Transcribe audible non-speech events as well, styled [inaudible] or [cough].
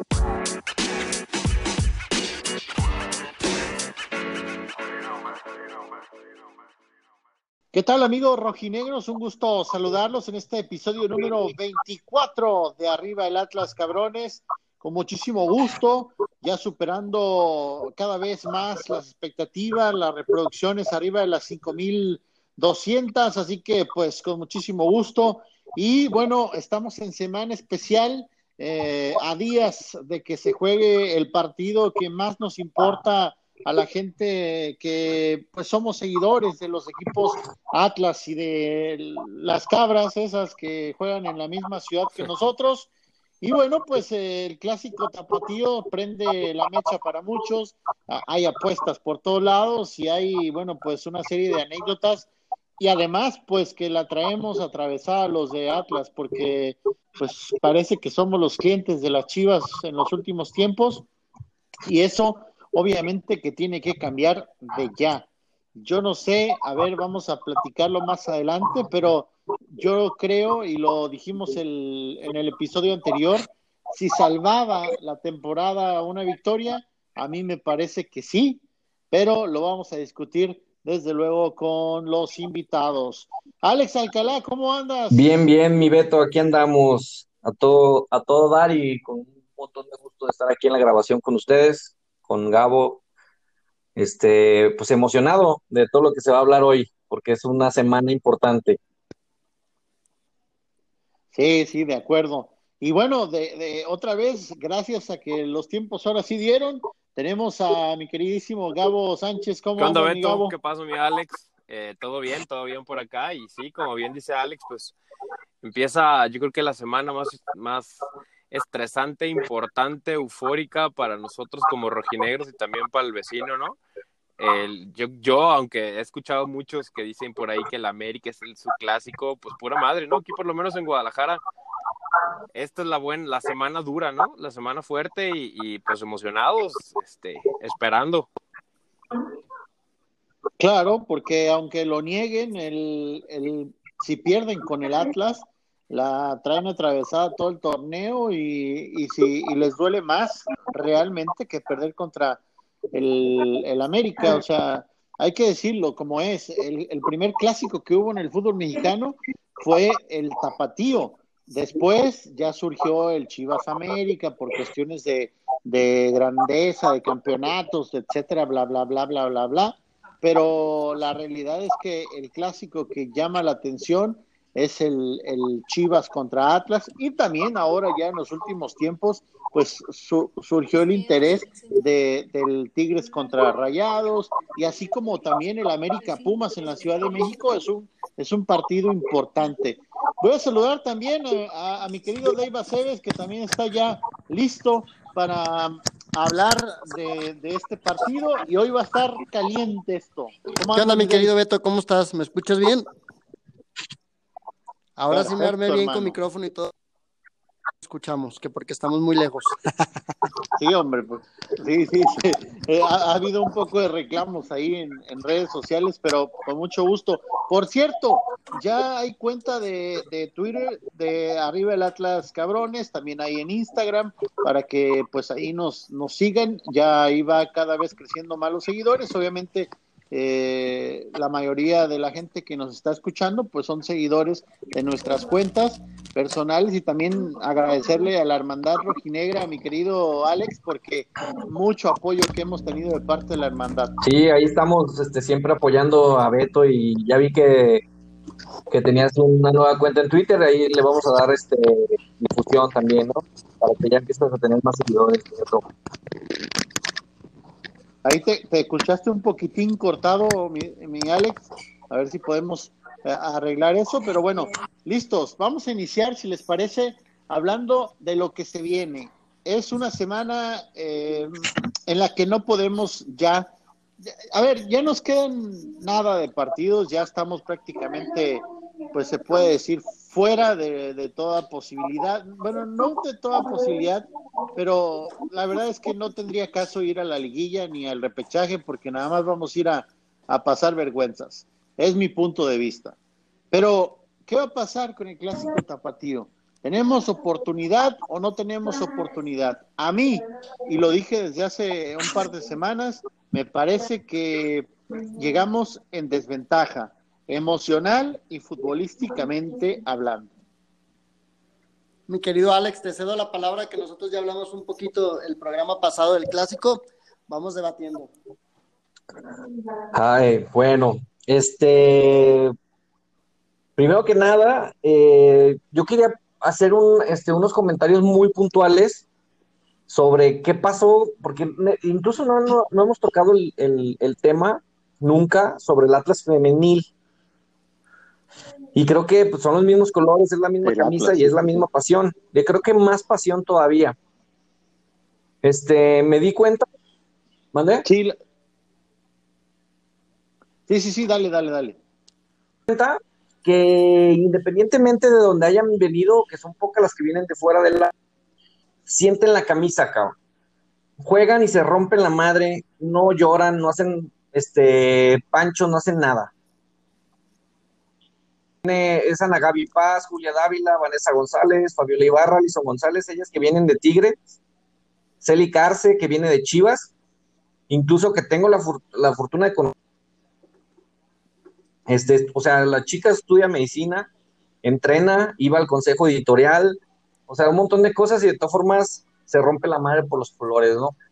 ¿Qué tal amigos rojinegros? Un gusto saludarlos en este episodio número 24 de Arriba el Atlas Cabrones con muchísimo gusto, ya superando cada vez más las expectativas, las reproducciones arriba de las 5200, así que pues con muchísimo gusto. Y bueno, estamos en semana especial, eh, a días de que se juegue el partido que más nos importa a la gente que pues somos seguidores de los equipos Atlas y de las cabras esas que juegan en la misma ciudad que nosotros. Y bueno, pues el clásico tapatío prende la mecha para muchos, ah, hay apuestas por todos lados y hay, bueno, pues una serie de anécdotas. Y además, pues que la traemos atravesada a los de Atlas, porque pues parece que somos los clientes de las Chivas en los últimos tiempos. Y eso obviamente que tiene que cambiar de ya. Yo no sé, a ver, vamos a platicarlo más adelante, pero yo creo, y lo dijimos en el episodio anterior, si salvaba la temporada una victoria, a mí me parece que sí, pero lo vamos a discutir desde luego con los invitados. Alex Alcalá, ¿cómo andas? Bien, bien, mi Beto, aquí andamos a todo, a todo dar y con un montón de gusto de estar aquí en la grabación con ustedes, con Gabo, este, pues emocionado de todo lo que se va a hablar hoy, porque es una semana importante. Sí, sí, de acuerdo. Y bueno, de, de, otra vez, gracias a que los tiempos ahora sí dieron, tenemos a mi queridísimo Gabo Sánchez. ¿Cómo ¿Qué onda, Beto? ¿Qué pasa, mi Alex? Eh, todo bien, todo bien por acá. Y sí, como bien dice Alex, pues empieza, yo creo que la semana más, más estresante, importante, eufórica para nosotros como rojinegros y también para el vecino, ¿no? El, yo, yo, aunque he escuchado muchos que dicen por ahí que el América es el, su clásico, pues pura madre, ¿no? Aquí por lo menos en Guadalajara, esta es la buena, la semana dura, ¿no? La semana fuerte y, pues emocionados, este, esperando. Claro, porque aunque lo nieguen, el, el, si pierden con el Atlas, la traen atravesada todo el torneo y, y, si, y les duele más realmente que perder contra el, el América, o sea, hay que decirlo como es, el, el, primer clásico que hubo en el fútbol mexicano fue el tapatío, después ya surgió el Chivas América por cuestiones de, de grandeza, de campeonatos, etcétera, bla, bla, bla, bla, bla, bla, pero la realidad es que el clásico que llama la atención es el, el Chivas contra Atlas y también ahora ya en los últimos tiempos pues su, surgió el interés de, del Tigres contra Rayados y así como también el América Pumas en la Ciudad de México es un, es un partido importante. Voy a saludar también a, a mi querido Dave Aceves que también está ya listo para hablar de, de, este partido y hoy va a estar caliente esto. ¿Qué onda mi querido Beto? ¿Cómo estás? ¿Me escuchas bien? Ahora Perfecto, sí me armé bien hermano. con micrófono y todo escuchamos, que porque estamos muy lejos. [laughs] Sí, hombre, pues, sí, sí, sí. Eh, ha, ha, habido un poco de reclamos ahí en, en, redes sociales, pero con mucho gusto. Por cierto, ya hay cuenta de, de, Twitter de Arriba el Atlas Cabrones, también hay en Instagram, para que pues ahí nos, nos sigan. Ya ahí va cada vez creciendo más los seguidores. Obviamente eh, la mayoría de la gente que nos está escuchando pues son seguidores de nuestras cuentas personales y también agradecerle a la hermandad rojinegra, a mi querido Alex, porque mucho apoyo que hemos tenido de parte de la hermandad. Sí, ahí estamos este, siempre apoyando a Beto y ya vi que, que tenías una nueva cuenta en Twitter, ahí le vamos a dar este difusión también, ¿no? Para que ya empieces a tener más seguidores. Ahí te, escuchaste un poquitín cortado, mi, Alex. A ver si podemos eh, arreglar eso. Pero bueno, listos. Vamos a iniciar, si les parece, hablando de lo que se viene. Es una semana eh, en la que no podemos ya. A ver, ya nos quedan nada de partidos, ya estamos prácticamente, pues se puede decir, fuera de, toda posibilidad, bueno, no de toda posibilidad, pero la verdad es que no tendría caso ir a la liguilla ni al repechaje porque nada más vamos a ir a, a pasar vergüenzas. Es mi punto de vista. Pero, ¿qué va a pasar con el clásico tapatío? ¿Tenemos oportunidad o no tenemos oportunidad? A mí, y lo dije desde hace un par de semanas, me parece que llegamos en desventaja emocional y futbolísticamente hablando. Mi querido Alex, te cedo la palabra que nosotros ya hablamos un poquito el programa pasado del clásico. Vamos debatiendo. Ay, bueno, este, primero que nada, eh, yo quería hacer un, este, unos comentarios muy puntuales sobre qué pasó, porque incluso no, no, hemos tocado el, el, tema nunca sobre el Atlas femenil. Y creo que pues, son los mismos colores, es la misma camisa y es la misma pasión. Yo creo que más pasión todavía. Este, me di cuenta. ¿Mande? Sí. Sí, sí, sí, dale, dale, dale. Cuenta que independientemente de donde hayan venido, que son pocas las que vienen de fuera de la, sienten la camisa, cabrón. Juegan y se rompen la madre, no lloran, no hacen este pancho, no hacen nada es Ana Gaby Paz, Julia Dávila, Vanessa González, Fabiola Ibarra, Lison González, ellas que vienen de Tigre, Celi Carce, que viene de Chivas, incluso que tengo la, fortuna de conocer. Este, o sea, la chica estudia medicina, entrena, iba al consejo editorial, o sea, un montón de cosas y de todas formas se rompe la madre por los colores, ¿no?